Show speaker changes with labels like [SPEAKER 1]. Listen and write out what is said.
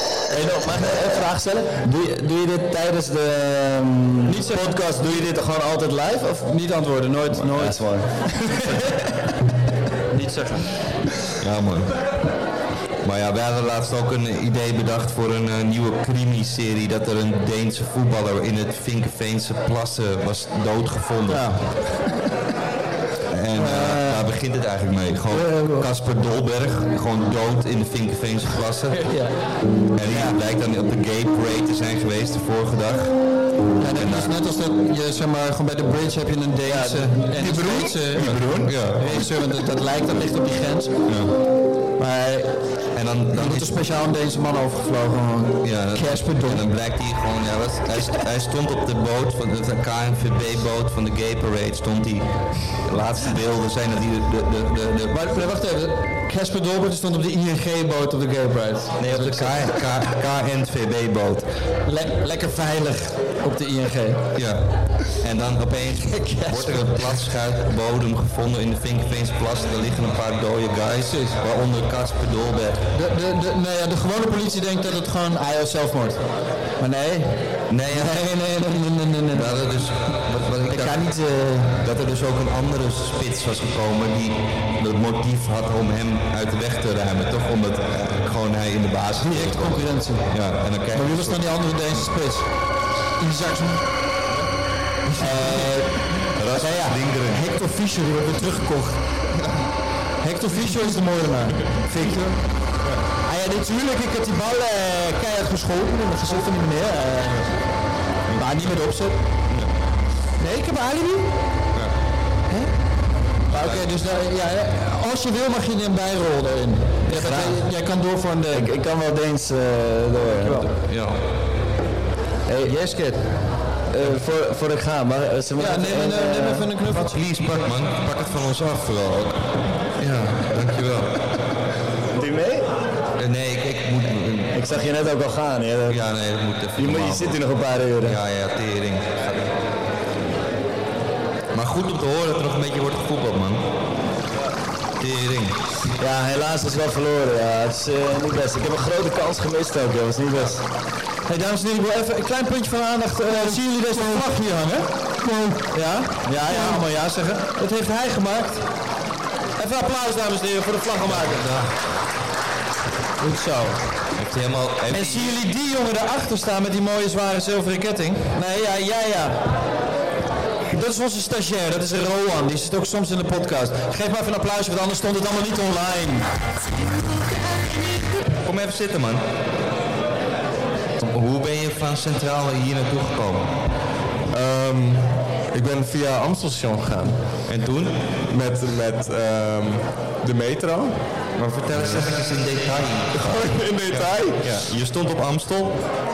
[SPEAKER 1] Hey, no, mag ik een vraag stellen? Doe je, doe je dit tijdens de ehm, podcast, doe je dit gewoon altijd live? Of?
[SPEAKER 2] Niet antwoorden, nooit, nooit. Niet zeggen.
[SPEAKER 3] Ja man. Maar ja, wij hadden laatst ook een idee bedacht voor een eh, nieuwe crimi-serie dat er een Deense voetballer in het Vinkenveense plassen was doodgevonden. En eh, daar begint het eigenlijk mee. Gewoon Casper Dolberg, gewoon dood in de Vinkenveense plassen. En die blijkt dan op de gay parade te zijn geweest de vorige dag.
[SPEAKER 2] Ja, dat is net als dat je zeg maar gewoon bij de bridge heb je een Deense en een Zweedse
[SPEAKER 3] Ja.
[SPEAKER 2] regisseur, want dat, dat lijkt, dat ligt op die grens. Maar
[SPEAKER 3] En dan,
[SPEAKER 2] er
[SPEAKER 3] dan
[SPEAKER 2] wordt
[SPEAKER 3] is
[SPEAKER 2] een speciaal een Deense man overgevlogen. gewoon.
[SPEAKER 3] Ja, dat-
[SPEAKER 2] Casper Dolberg.
[SPEAKER 3] En dan blijkt hij gewoon, ja, wat, hij, st- hij stond op de boot, van de KNVB-boot van de Gay Parade, stond hij. De laatste beelden zijn dat hij de, de, de, de, de-
[SPEAKER 2] Maar maar wacht even, Casper Dolberg stond op de ING-boot op de Gay Pride.
[SPEAKER 3] nee, op de K- K- KNVB-boot.
[SPEAKER 2] Le- lekker veilig op de ING.
[SPEAKER 3] Ja. En dan opeens wordt er een platschuitbodem gevonden in de Vinkerveense plas. Daar liggen een paar dode guys, waaronder Casper Dolberg.
[SPEAKER 2] De, de, de, nou ja, de gewone politie denkt dat het gewoon ah, zelfmoord. Maar nee.
[SPEAKER 3] Nee, ja,
[SPEAKER 2] Nee, nee, nee, nee, nee, nee. nee.
[SPEAKER 3] dat er dus, wat, wat ik
[SPEAKER 2] Ik
[SPEAKER 3] dacht-
[SPEAKER 2] ga niet... eh,
[SPEAKER 3] dat er dus ook een andere spits was gekomen die het motief had om hem uit de weg te ruimen. Toch omdat eh, gewoon hij in de basis
[SPEAKER 2] Direct concurrentie.
[SPEAKER 3] Ja, en dan krijg
[SPEAKER 2] Maar
[SPEAKER 3] je
[SPEAKER 2] wie was dan die andere Deense spits? Isaacson.
[SPEAKER 3] Ras Lindgren.
[SPEAKER 2] Hector Fischer, die wordt weer teruggekocht. Hector Fischer is de moordenaar. Victor. Ah ja, natuurlijk, ik heb die bal eh, keihard geschoten in het gezicht van die meneer. eh. maar niet met opzet. Nee, ik heb een alibi. Hè? Maar Oké, dus nou, ja, ja, als je wil mag je een bijrol erin. Jij, bent- jij- jij kan door voor een...
[SPEAKER 1] Ik, ik kan wel Deens eh door.
[SPEAKER 3] Ja.
[SPEAKER 1] Hey, Jeskit. Eh, voor, voor ik ga, maar eh, ze mag
[SPEAKER 2] Ja,
[SPEAKER 1] even
[SPEAKER 2] neem,
[SPEAKER 1] een,
[SPEAKER 2] een, eh,
[SPEAKER 1] eh,
[SPEAKER 2] neem even een knuffeltje.
[SPEAKER 3] Please, pak man. Pak het van ons af vooral ook. Ja, dankjewel.
[SPEAKER 1] Doet die mee?
[SPEAKER 3] Eh, Nee, ik, ik moet...
[SPEAKER 1] Ik zag je net ook al gaan. hè.
[SPEAKER 3] Ja, nee, dat moet even
[SPEAKER 1] Je, moet, je
[SPEAKER 3] normaal.
[SPEAKER 1] zit hier nog een paar uren.
[SPEAKER 3] Ja, ja, tering. Maar goed om te horen dat er nog een beetje wordt gevoetbald, man. Tering.
[SPEAKER 1] Ja, helaas is wel verloren. Ja. Het is eh, niet best. Ik heb een grote kans gemist ook, joh. Het is niet best.
[SPEAKER 2] Hey, dames en heren, ik wil even een klein puntje van aandacht. eh zien jullie deze vlag hier hangen? Ja? Ja, ja, allemaal ja zeggen. Dat heeft hij gemaakt. Even applaus, dames en heren, voor de vlaggenmaker. Goed zo.
[SPEAKER 3] Heeft hij helemaal... heeft
[SPEAKER 2] En
[SPEAKER 3] hij-
[SPEAKER 2] zien jullie die jongen daarachter staan met die mooie zware zilveren ketting? Nee, ja, ja, ja. Dat is onze stagiair, dat is Roan. Die zit ook soms in de podcast. Geef maar even een applaus, want anders stond het allemaal niet online.
[SPEAKER 3] Kom even zitten, man. Hoe ben je van Centraal hier naartoe gekomen?
[SPEAKER 4] Ehm, Ik ben via Amstelstation gegaan.
[SPEAKER 3] En toen?
[SPEAKER 4] Met, met ehm, de metro.
[SPEAKER 3] Maar vertel eens even in detail.
[SPEAKER 4] In detail.
[SPEAKER 3] Ja, je stond op Amstel.